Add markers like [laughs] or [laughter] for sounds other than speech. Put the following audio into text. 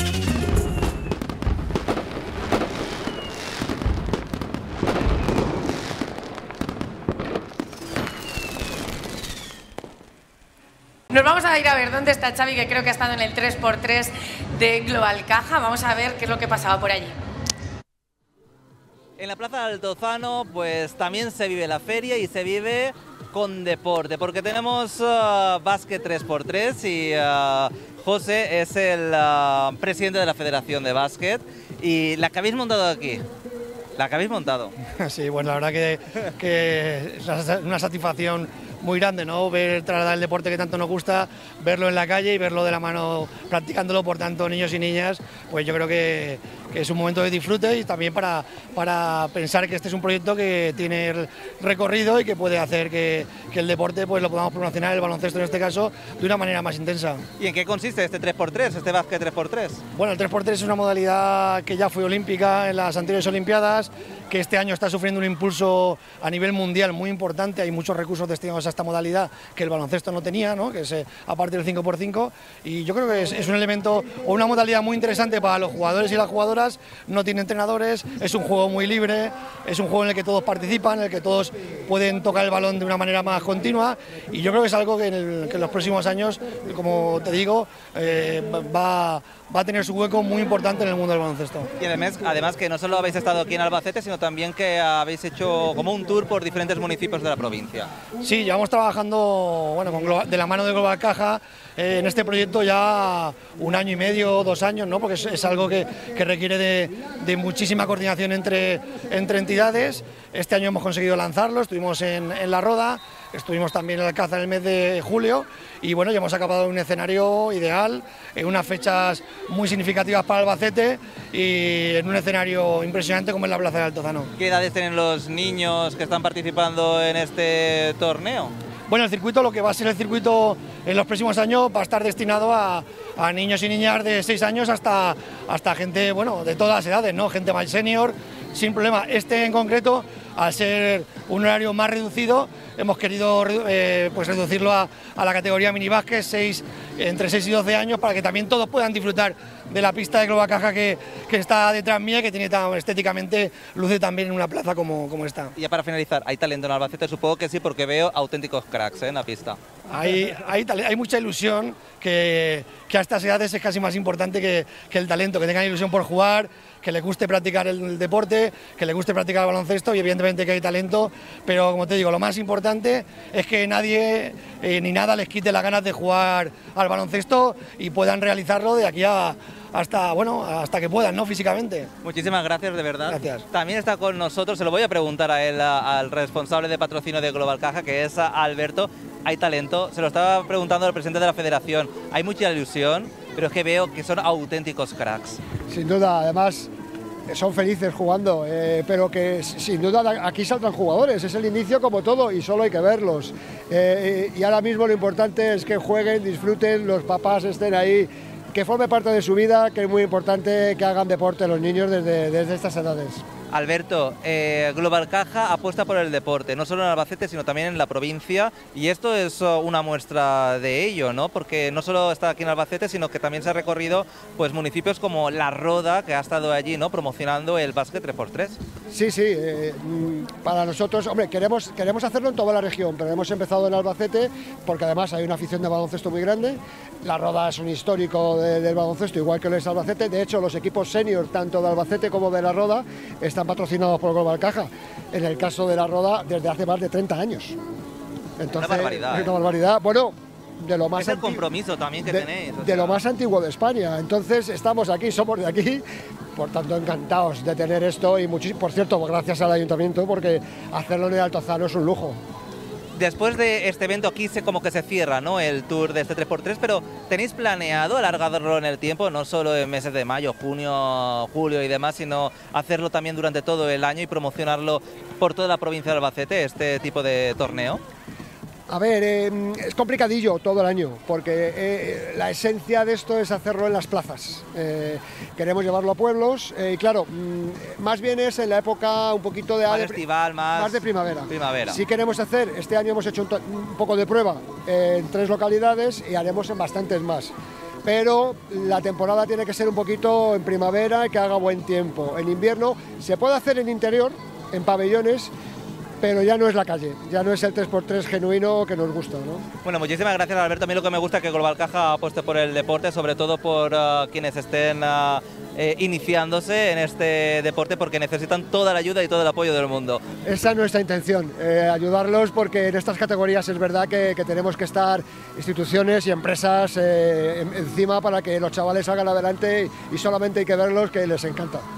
Nos vamos a ir a ver dónde está Xavi, que creo que ha estado en el 3x3 de Global Caja. Vamos a ver qué es lo que pasaba por allí. En la Plaza del Altozano pues también se vive la feria y se vive con deporte, porque tenemos uh, básquet 3x3 y uh, José es el uh, presidente de la Federación de Básquet y la que habéis montado aquí. La que habéis montado. [laughs] Sí, bueno, la verdad que, que es una satisfacción muy grande, ¿no? Ver trasladar el deporte que tanto nos gusta, verlo en la calle y verlo de la mano practicándolo por tanto niños y niñas, pues yo creo que, que es un momento de disfrute y también para, para pensar que este es un proyecto que tiene recorrido y que puede hacer que, que el deporte pues lo podamos promocionar, el baloncesto en este caso, de una manera más intensa. ¿Y en qué consiste este 3x3, este básquet 3x3? Bueno, el 3x3 es una modalidad que ya fue olímpica en las anteriores Olimpiadas, que este año está sufriendo un impulso a nivel mundial muy importante, hay muchos recursos destinados a esta modalidad que el baloncesto no tenía, ¿no? que es eh, a partir del 5x5, y yo creo que es, es un elemento o una modalidad muy interesante para los jugadores y las jugadoras, no tiene entrenadores, es un juego muy libre, es un juego en el que todos participan, en el que todos pueden tocar el balón de una manera más continua, y yo creo que es algo que en, el, que en los próximos años, como te digo, eh, va va a tener su hueco muy importante en el mundo del baloncesto. Y además, además que no solo habéis estado aquí en Albacete, sino también que habéis hecho como un tour por diferentes municipios de la provincia. Sí, llevamos trabajando bueno, con de la mano de Global Caja eh, en este proyecto ya un año y medio, dos años, ¿no? porque es, es algo que, que requiere de, de, muchísima coordinación entre, entre entidades. Este año hemos conseguido lanzarlo, estuvimos en, en La Roda, estuvimos también en Alcázar en el mes de julio y bueno, ya hemos acabado un escenario ideal, en unas fechas muy significativas para Albacete y en un escenario impresionante como es la Plaza del Altozano. ¿Qué edades tienen los niños que están participando en este torneo? Bueno, el circuito, lo que va a ser el circuito en los próximos años, va a estar destinado a, a niños y niñas de 6 años hasta, hasta gente, bueno, de todas las edades, ¿no? Gente más senior, sin problema. Este en concreto, al ser un horario más reducido, hemos querido eh, pues reducirlo a, a, la categoría minibásquet, 6, entre 6 y 12 años, para que también todos puedan disfrutar de la pista de Globa Caja que, que, está detrás mía, que tiene tan estéticamente, luce también en una plaza como, como esta. Y ya para finalizar, ¿hay talento en Albacete? Supongo que sí, porque veo auténticos cracks ¿eh? en la pista. Hay, hay, hay, mucha ilusión que, que, a estas edades es casi más importante que, que, el talento, que tengan ilusión por jugar, que les guste practicar el deporte, que les guste practicar el baloncesto y evidentemente que hay talento, pero como te digo, lo más importante es que nadie eh, ni nada les quite las ganas de jugar al baloncesto y puedan realizarlo de aquí a, hasta, bueno, hasta que puedan, ¿no? Físicamente. Muchísimas gracias, de verdad. Gracias. También está con nosotros, se lo voy a preguntar a él, a, al responsable de patrocinio de Global Caja, que es Alberto. Hay talento, se lo estaba preguntando al presidente de la federación. Hay mucha ilusión, pero es que veo que son auténticos cracks. Sin duda, además son felices jugando, eh, pero que sin duda aquí saltan jugadores, es el inicio como todo y solo hay que verlos. Eh, y ahora mismo lo importante es que jueguen, disfruten, los papás estén ahí que forme parte de su vida, que es muy importante que hagan deporte los niños desde, desde estas edades. Alberto, eh, Global Caja apuesta por el deporte, no solo en Albacete, sino también en la provincia, y esto es una muestra de ello, ¿no? Porque no solo está aquí en Albacete, sino que también se ha recorrido pues, municipios como La Roda, que ha estado allí, ¿no? Promocionando el básquet 3x3. Sí, sí, eh, para nosotros, hombre, queremos, queremos hacerlo en toda la región, pero hemos empezado en Albacete porque además hay una afición de baloncesto muy grande. La Roda es un histórico de, del baloncesto, igual que lo es Albacete. De hecho, los equipos senior, tanto de Albacete como de La Roda, están patrocinados por Global Caja. En el caso de La Roda, desde hace más de 30 años. Entonces, una barbaridad. Una barbaridad. Bueno, de lo más es el compromiso también que de, tenéis. O sea. De lo más antiguo de España. Entonces estamos aquí, somos de aquí, por tanto encantados de tener esto y por cierto, gracias al ayuntamiento porque hacerlo en el Altozano es un lujo. Después de este evento aquí se como que se cierra ¿no? el tour de este 3x3, pero ¿tenéis planeado alargarlo en el tiempo, no solo en meses de mayo, junio, julio y demás, sino hacerlo también durante todo el año y promocionarlo por toda la provincia de Albacete, este tipo de torneo? A ver, eh, es complicadillo todo el año, porque eh, la esencia de esto es hacerlo en las plazas. Eh, queremos llevarlo a pueblos y claro, mm, más bien es en la época un poquito de, Más de- estival, más- de primavera. primavera. Sí queremos hacer, este año hemos hecho un, un poco de prueba en tres localidades y haremos en bastantes más. Pero la temporada tiene que ser un poquito en primavera y que haga buen tiempo. En invierno se puede hacer en interior, en pabellones, pero ya no es la calle, ya no es el 3x3 genuino que nos gusta. ¿no? Bueno, muchísimas gracias Alberto. A mí lo que me gusta es que Global Caja apueste por el deporte, sobre todo por ah, quienes estén ah, eh, iniciándose en este deporte porque necesitan toda la ayuda y todo el apoyo del mundo. Esa es nuestra intención, eh, ayudarlos porque en estas categorías es verdad que, que tenemos que estar instituciones y empresas eh, en- encima para que los chavales salgan adelante y solamente hay que verlos que les encanta.